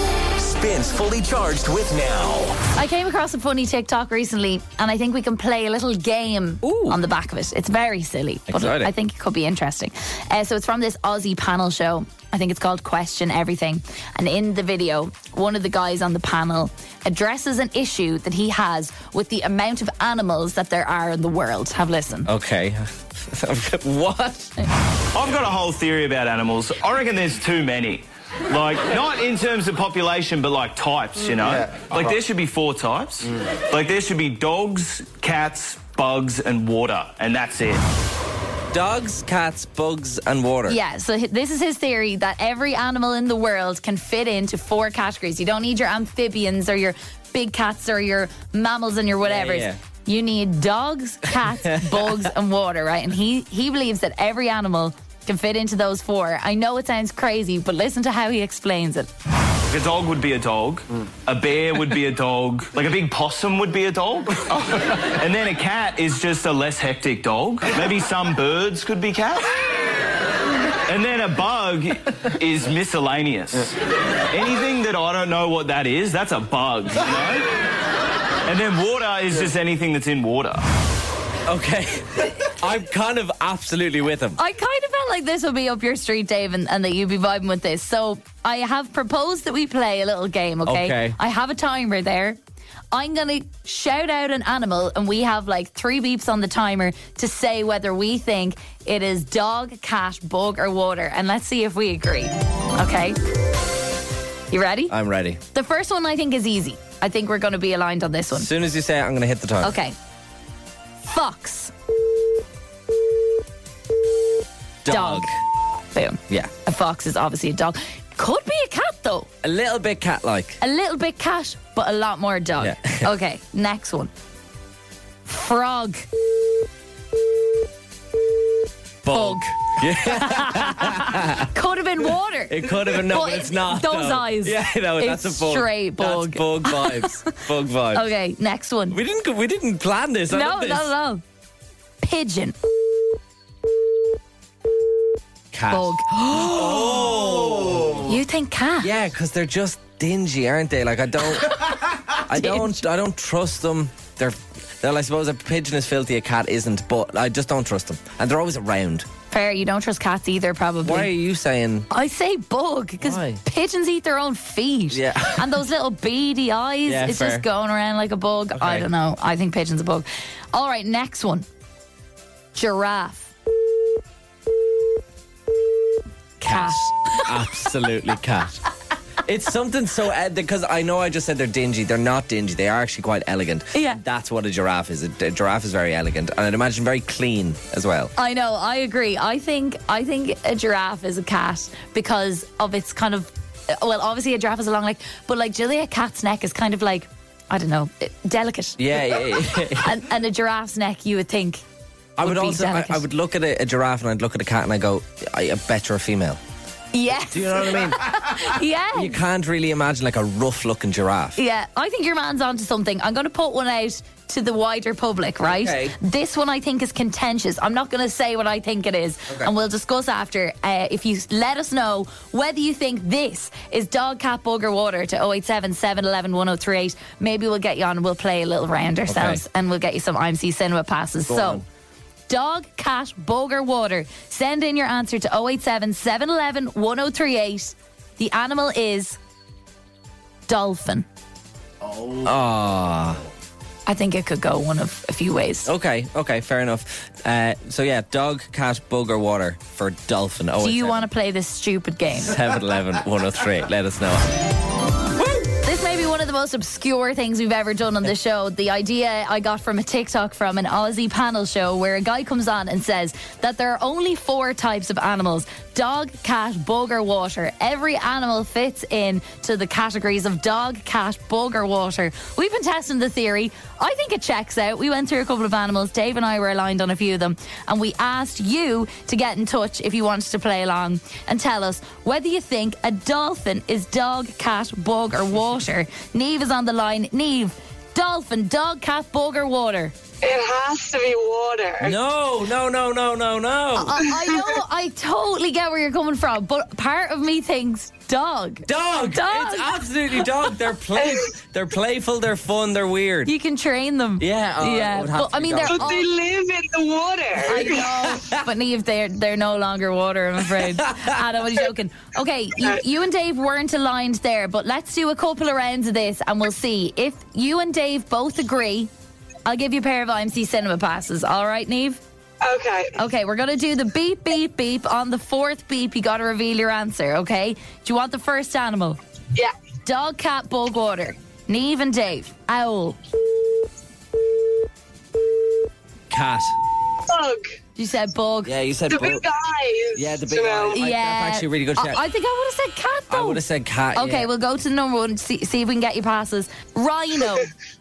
Spins fully charged with now. I came across a funny TikTok recently, and I think we can play a little game Ooh. on the back of it. It's very silly, but Exciting. I think it could be interesting. Uh, so it's from this Aussie panel show. I think it's called Question Everything. And in the video, one of the guys on the panel addresses an issue that he has with the amount of animals that there are in the world. Have a listen. okay. what? I've got a whole theory about animals. I reckon there's too many. Like, not in terms of population, but like types, you know? Yeah. Like, there should be four types. Like, there should be dogs, cats, bugs, and water, and that's it. Dogs, cats, bugs, and water. Yeah, so hi- this is his theory that every animal in the world can fit into four categories. You don't need your amphibians or your big cats or your mammals and your whatevers. yeah. You need dogs, cats, bugs, and water, right? And he he believes that every animal can fit into those four. I know it sounds crazy, but listen to how he explains it. Like, a dog would be a dog, a bear would be a dog, like a big possum would be a dog. and then a cat is just a less hectic dog. Maybe some birds could be cats. And then a bug is miscellaneous. Anything that I don't know what that is, that's a bug, you know? And then water is just anything that's in water. Okay. I'm kind of absolutely with him. I kind of felt like this would be up your street, Dave, and, and that you'd be vibing with this. So I have proposed that we play a little game, okay? Okay. I have a timer there. I'm going to shout out an animal, and we have like three beeps on the timer to say whether we think it is dog, cat, bug, or water. And let's see if we agree. Okay. You ready? I'm ready. the first one I think is easy. I think we're going to be aligned on this one. As soon as you say it, I'm going to hit the time. Okay. Fox. Dog. Boom. Yeah. A fox is obviously a dog. Could be a cat though. A little bit cat like. A little bit cat, but a lot more dog. Yeah. okay, next one. Frog. Bug. Yeah, Could have been water. it could have been. No, But but it's not. those though. eyes. Yeah, no, that's a It's bug. straight bug. That's bug vibes. bug vibes. okay, next one. We didn't. go- We didn't plan this. I no, love not this. at all. Pigeon. Cat. Bug. oh. You think cat? Oh. Yeah, because they're just dingy, aren't they? Like I don't, I don't, I don't trust them. They're, well, I suppose a pigeon is filthy, a cat isn't, but I just don't trust them, and they're always around. Fair, you don't trust cats either, probably. Why are you saying? I say bug because Why? pigeons eat their own feet. Yeah. and those little beady eyes, Yeah, it's fair. just going around like a bug. I Okay. don't know. I think pigeon's a bug. All right, next one giraffe. Cat. Absolutely, cat. It's something so because I know I just said they're dingy. They're not dingy. They are actually quite elegant. Yeah. that's what a giraffe is. A, a giraffe is very elegant, and I'd imagine very clean as well. I know, I agree. I think I think a giraffe is a cat because of its kind of well, obviously a giraffe is a long neck, but like Julia a cat's neck is kind of like I don't know, eh, delicate. Yeah, yeah, yeah. And, and a giraffe's neck, you would think I would Would be also. I, delicate. I would look at a, a giraffe and I'd look at a cat and I go, I, I bet you're a female. Yes. Do you know what I mean? yeah. You can't really imagine like a rough looking giraffe. Yeah, I think your man's onto something. I'm going to put one out to the wider public, right? Okay. This one I think is contentious. I'm not going to say what I think it is, and we'll discuss after. Uh, if you s- let us know whether you think this is dog, cat, bug, or water to 087 711 1038, maybe we'll get you on and we'll play a little round ourselves and we'll get you some IMC cinema passes. so. on. Dog, cat, bug, or water. Send in your answer to 087 711 1038. The animal is dolphin. Ah. I think it could go one of a few ways. Okay, okay, fair enough. Uh, so yeah, dog, cat, bug, or water for dolphin. Oh, Do you want to play this stupid game? 711 103. oh, Let us know. This may be one of the most obscure things we've ever done on the show. The idea I got from a TikTok from an Aussie panel show where a guy comes on and says that there are only four types of animals dog, cat, bug, or water. Every animal fits in to the categories of dog, cat, bug, or water. We've been testing the theory. I think it checks out. We went through a couple of animals. Dave and I were aligned on a few of them. And we asked you to get in touch if you wanted to play along and tell us whether you think a dolphin is dog, cat, bug, or water. Neve is on the line. Neve, dolphin, dog, cat, bug, or water? It has to be water. No, no, no, no, no, no. I, I know, I totally get where you're coming from, but part of me thinks dog. Dog. Dog. It's absolutely dog. They're play. they're playful. They're fun. They're weird. You can train them. Yeah, oh, it yeah. would have But, to I be mean, dog. they're But all they Oh. live in the water. I know, but Neve, they're they're no longer water. I'm afraid. I'm only joking. Okay, you, you and Dave weren't aligned there, but let's do a couple of rounds of this, and we'll see if you and Dave both agree. I'll give you a pair of IMC cinema passes. All right, Neve. Okay. Okay, we're going to do the beep, beep, beep. On the fourth beep, you got to reveal your answer, okay? Do you want the first animal? Yeah. Dog, cat, bug, water. Neve and Dave. Owl. Cat. Bug. You said bug. Yeah, you said The bug. big eyes. Yeah, the big Jamel. eyes. I- that's actually a really good I- shout. I, think I would have said cat, I though. would have said cat. Okay, yeah. we'll go to number one. See, see if we can get you passes. Rhino.